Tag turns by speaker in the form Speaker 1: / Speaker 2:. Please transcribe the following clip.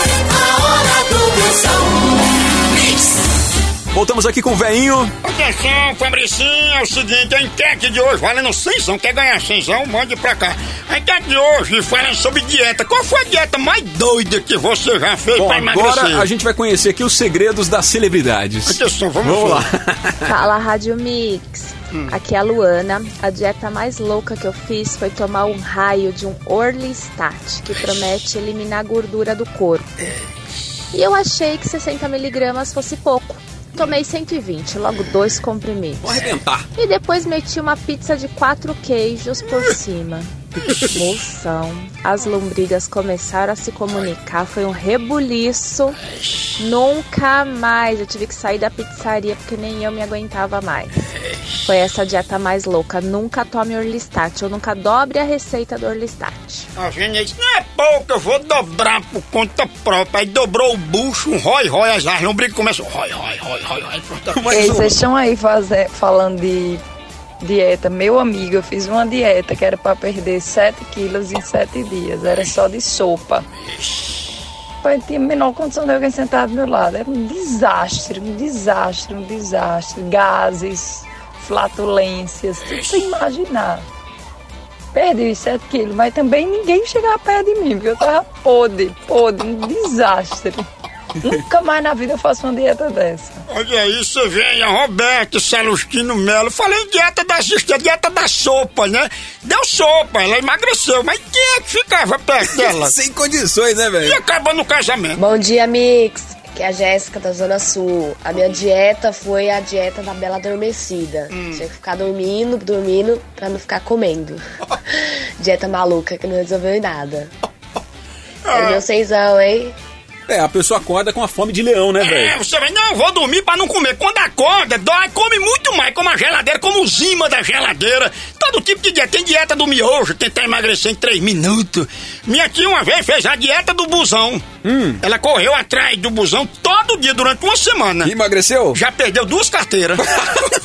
Speaker 1: Voltamos aqui com o veinho.
Speaker 2: Atenção, Fabricinho, é o seguinte, a enquete de hoje, valendo 100, zão, quer ganhar 100, zão, mande pra cá. A enquete de hoje fala sobre dieta. Qual foi a dieta mais doida que você já fez
Speaker 1: Bom,
Speaker 2: pra emagrecer?
Speaker 1: agora a gente vai conhecer aqui os segredos das celebridades.
Speaker 2: Atenção, vamos,
Speaker 1: lá.
Speaker 3: Fala Rádio Mix. Aqui é a Luana. A dieta mais louca que eu fiz foi tomar um raio de um Orlistat, que promete eliminar a gordura do corpo. E eu achei que 60 miligramas fosse pouco. Tomei 120, logo dois comprimidos.
Speaker 1: arrebentar.
Speaker 3: E depois meti uma pizza de quatro queijos por cima. Moção. Então, As lombrigas começaram a se comunicar, foi um rebuliço. Nunca mais. Eu tive que sair da pizzaria porque nem eu me aguentava mais. Foi essa dieta mais louca. Nunca tome Orlistat. Eu nunca dobre a receita do Orlistat.
Speaker 2: A gente disse, não é pouco, eu vou dobrar por conta própria. Aí dobrou o bucho, um rói, rói, as as lombrigas começam, rói, rói, rói, rói, rói. pronto.
Speaker 4: Ei, vocês estão aí faze- falando de dieta. Meu amigo, eu fiz uma dieta que era pra perder 7 quilos em 7 dias. Era só de sopa. Pai, não tinha a menor condição de alguém sentar do meu lado. Era um desastre, um desastre, um desastre. Gases, flatulências, tudo sem imaginar. Perdi os 7 quilos, mas também ninguém chegava perto de mim, porque eu tava podre, podre, um desastre. Nunca mais na vida eu faço uma dieta dessa.
Speaker 2: Olha aí, você vem, a Roberto Celestino Melo. Falei em dieta da sister, dieta da sopa, né? Deu sopa, ela emagreceu, mas quem é que ficava perto dela?
Speaker 1: Sem condições, né, velho?
Speaker 2: E acaba no casamento.
Speaker 5: Bom dia, Mix. Aqui é a Jéssica da Zona Sul. A minha dieta foi a dieta da Bela Adormecida. Tinha que ficar dormindo, dormindo, pra não ficar comendo. dieta maluca que não resolveu em nada. É meu seisão, hein?
Speaker 1: É, a pessoa acorda com a fome de leão, né,
Speaker 2: É,
Speaker 1: velho?
Speaker 2: você vai, não, eu vou dormir pra não comer. Quando acorda, dói, come muito mais, como a geladeira, como os imãs da geladeira. Todo tipo de dieta. Tem dieta do miojo, tentar emagrecer em três minutos. Minha tia uma vez fez a dieta do busão. Ela correu atrás do busão todo dia durante uma semana.
Speaker 1: emagreceu?
Speaker 2: Já perdeu duas carteiras.